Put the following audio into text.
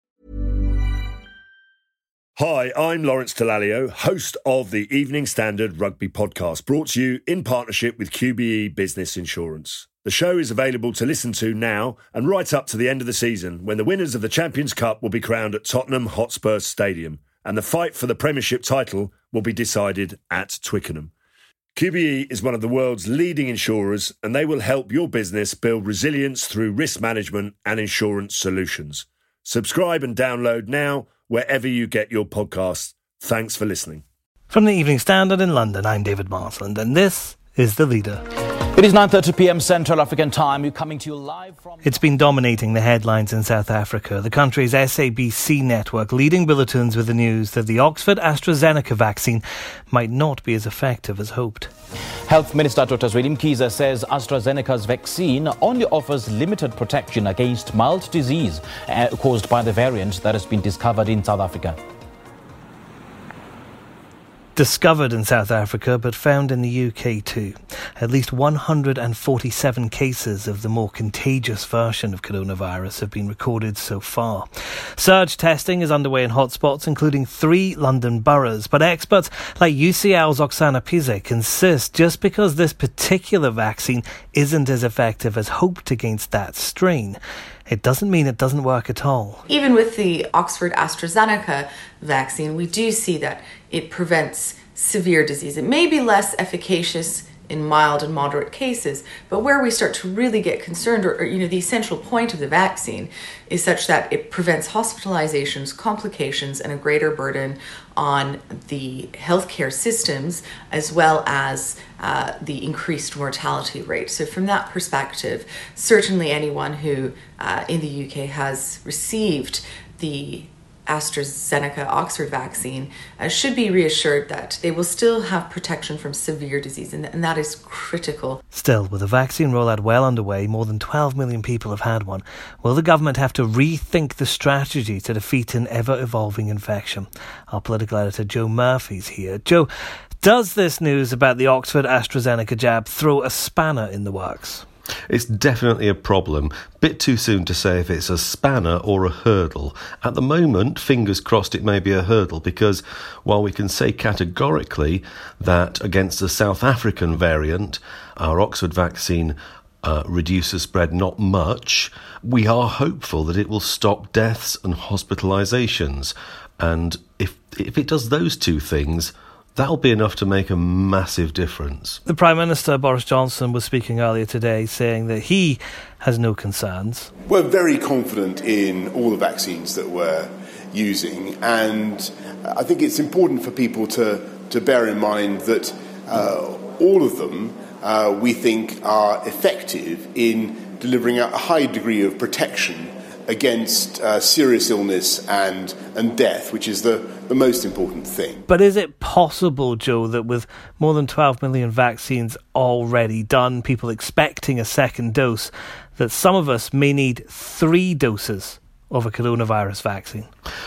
Hi, I'm Lawrence Dallaglio, host of the Evening Standard Rugby Podcast, brought to you in partnership with QBE Business Insurance. The show is available to listen to now and right up to the end of the season when the winners of the Champions Cup will be crowned at Tottenham Hotspur Stadium and the fight for the Premiership title will be decided at Twickenham. QBE is one of the world's leading insurers, and they will help your business build resilience through risk management and insurance solutions. Subscribe and download now wherever you get your podcasts. Thanks for listening. From the Evening Standard in London, I'm David Marsland, and this is The Leader. It is 9:30 p.m. Central African Time. We're coming to you live from It's been dominating the headlines in South Africa. The country's SABC network leading bulletins with the news that the Oxford AstraZeneca vaccine might not be as effective as hoped. Health Minister Dr. Zweli Mkhize says AstraZeneca's vaccine only offers limited protection against mild disease uh, caused by the variant that has been discovered in South Africa. Discovered in South Africa but found in the UK too. At least 147 cases of the more contagious version of coronavirus have been recorded so far. Surge testing is underway in hotspots, including three London boroughs, but experts like UCL's Oksana Pyzik insist just because this particular vaccine isn't as effective as hoped against that strain, it doesn't mean it doesn't work at all. Even with the Oxford AstraZeneca vaccine, we do see that it prevents severe disease. It may be less efficacious in mild and moderate cases, but where we start to really get concerned, or, or, you know, the essential point of the vaccine is such that it prevents hospitalizations, complications, and a greater burden on the healthcare systems, as well as uh, the increased mortality rate. So, from that perspective, certainly anyone who uh, in the UK has received the AstraZeneca Oxford vaccine uh, should be reassured that they will still have protection from severe disease, and, and that is critical. Still, with the vaccine rollout well underway, more than 12 million people have had one. Will the government have to rethink the strategy to defeat an ever evolving infection? Our political editor Joe Murphy's here. Joe, does this news about the Oxford AstraZeneca jab throw a spanner in the works? It's definitely a problem. Bit too soon to say if it's a spanner or a hurdle. At the moment, fingers crossed it may be a hurdle because while we can say categorically that against the South African variant, our Oxford vaccine uh, reduces spread not much, we are hopeful that it will stop deaths and hospitalizations. And if if it does those two things, that'll be enough to make a massive difference. The Prime Minister, Boris Johnson, was speaking earlier today saying that he has no concerns. We're very confident in all the vaccines that we're using, and I think it's important for people to, to bear in mind that uh, all of them uh, we think are effective in delivering a high degree of protection against uh, serious illness and, and death, which is the, the most important thing. But is it possible, Joe, that with more than 12 million vaccines already done, people expecting a second dose, that some of us may need three doses? Of a coronavirus vaccine?